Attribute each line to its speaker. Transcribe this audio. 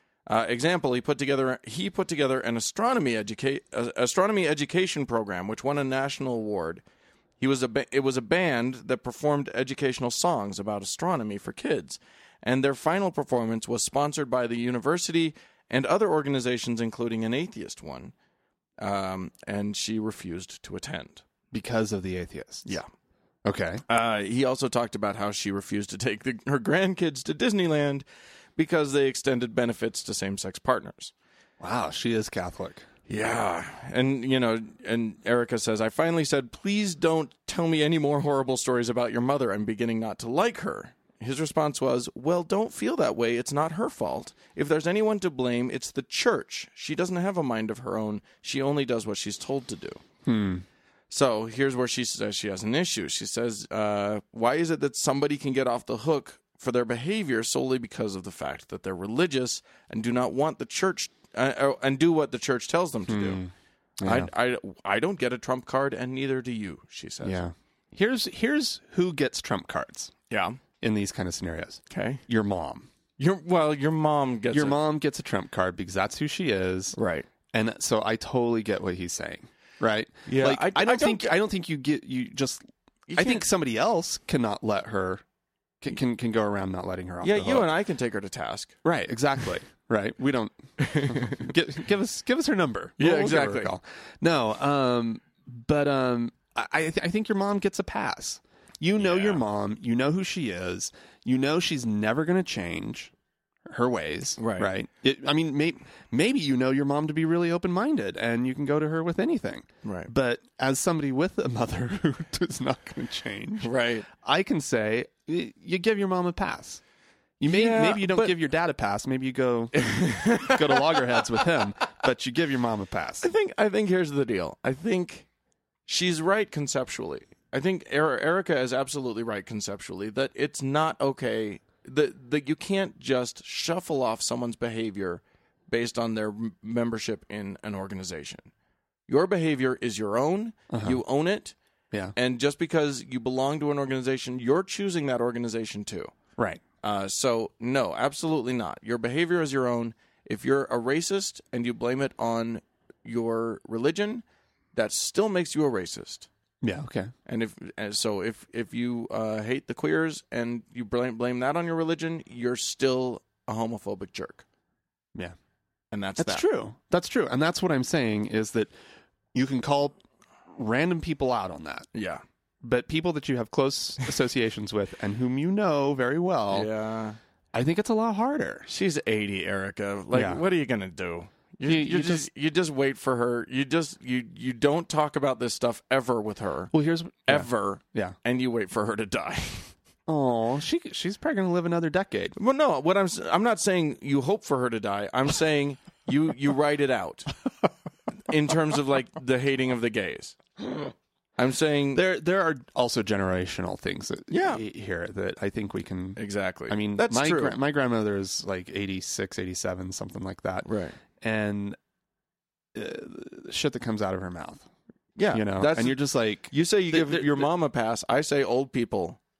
Speaker 1: Uh, example: He put together he put together an astronomy educa- uh, astronomy education program, which won a national award. He was a ba- it was a band that performed educational songs about astronomy for kids, and their final performance was sponsored by the university and other organizations, including an atheist one. Um, and she refused to attend.
Speaker 2: Because of the atheists. Okay.
Speaker 1: Uh, he also talked about how she refused to take the, her grandkids to Disneyland because they extended benefits to same-sex partners.
Speaker 2: Wow, she is Catholic.
Speaker 1: Yeah. And, you know, and Erica says, I finally said, please don't tell me any more horrible stories about your mother. I'm beginning not to like her. His response was, Well, don't feel that way. It's not her fault. If there's anyone to blame, it's the church. She doesn't have a mind of her own. She only does what she's told to do. So here's where she says she has an issue. She says, uh, Why is it that somebody can get off the hook for their behavior solely because of the fact that they're religious and do not want the church uh, uh, and do what the church tells them to
Speaker 2: Hmm.
Speaker 1: do? I, I, I don't get a Trump card, and neither do you, she says.
Speaker 2: Yeah. Here's here's who gets trump cards
Speaker 1: Yeah.
Speaker 2: in these kind of scenarios.
Speaker 1: Okay.
Speaker 2: Your mom.
Speaker 1: Your, well, your mom gets
Speaker 2: Your
Speaker 1: it.
Speaker 2: mom gets a trump card because that's who she is.
Speaker 1: Right.
Speaker 2: And so I totally get what he's saying. Right?
Speaker 1: Yeah,
Speaker 2: Like
Speaker 1: I-
Speaker 2: I,
Speaker 1: I
Speaker 2: don't
Speaker 1: don't
Speaker 2: think
Speaker 1: get-
Speaker 2: I don't think you get you just
Speaker 1: You
Speaker 2: I think
Speaker 1: can't-
Speaker 2: somebody else cannot let her can can, can go around not letting her off
Speaker 1: Yeah,
Speaker 2: the hook.
Speaker 1: you and I can take her to task.
Speaker 2: Right, exactly. right. We don't give, give us give us her number.
Speaker 1: Yeah,
Speaker 2: give her a
Speaker 1: exactly.
Speaker 2: call. No, um but um I I th- I think your mom gets a pass. You know your mom, you know who she is, you know she's never going to change her ways,
Speaker 1: Right.
Speaker 2: Right. It, I mean, may, maybe you know your mom to be really open-minded, and you can go to her with anything,
Speaker 1: Right.
Speaker 2: But as somebody with a mother who is not going to change,
Speaker 1: Right.
Speaker 2: I can say y- you give your mom a pass. You may
Speaker 1: Yeah,
Speaker 2: maybe you don't
Speaker 1: but-
Speaker 2: give your dad a pass. Maybe you go go to loggerheads with him, but you give your mom a pass.
Speaker 1: I think I think here's the deal. I think she's right conceptually. I think er- Erica is absolutely right conceptually that it's not okay that that you can't just shuffle off someone's behavior based on their m- membership in an organization. Your behavior is your own. You own it.
Speaker 2: Yeah,
Speaker 1: And just because you belong to an organization, you're choosing that organization too.
Speaker 2: right.
Speaker 1: Uh, so no, absolutely not. Your behavior is your own. If you're a racist and you blame it on your religion, that still makes you a racist.
Speaker 2: Yeah, okay.
Speaker 1: And if and so, if if you uh, hate the queers and you blame blame that on your religion, you're still a homophobic jerk.
Speaker 2: Yeah,
Speaker 1: And that's
Speaker 2: that's
Speaker 1: that.
Speaker 2: true. That's true, and that's what I'm saying is that you can call random people out on that,
Speaker 1: Yeah.
Speaker 2: but people that you have close associations with and whom you know very well,
Speaker 1: Yeah.
Speaker 2: I think it's a lot harder.
Speaker 1: She's eighty, Erica. Like,
Speaker 2: Yeah.
Speaker 1: what are you gonna do? You,
Speaker 2: You-
Speaker 1: you,
Speaker 2: you
Speaker 1: just,
Speaker 2: just-
Speaker 1: you just wait for her. You just you you don't talk about this stuff ever with her,
Speaker 2: Well, here's
Speaker 1: ever,
Speaker 2: yeah.
Speaker 1: and you wait for her to die.
Speaker 2: Oh, she she's probably gonna live another decade.
Speaker 1: Well, no. What I'm s- I'm not saying you hope for her to die. I'm saying you you write it out in terms of like the hating of the gays. I'm saying
Speaker 2: There, there are also generational things that
Speaker 1: Yeah.
Speaker 2: he- here that I think we can.
Speaker 1: exactly.
Speaker 2: I mean,
Speaker 1: that's
Speaker 2: my
Speaker 1: true.
Speaker 2: gra- my grandmother is like 86, 87, something like that,
Speaker 1: right.
Speaker 2: and uh, the shit that comes out of her mouth,
Speaker 1: Yeah.
Speaker 2: you know,
Speaker 1: That's
Speaker 2: and you're just like,
Speaker 1: you say you
Speaker 2: There-
Speaker 1: give
Speaker 2: there-
Speaker 1: your mom a pass. I say old people.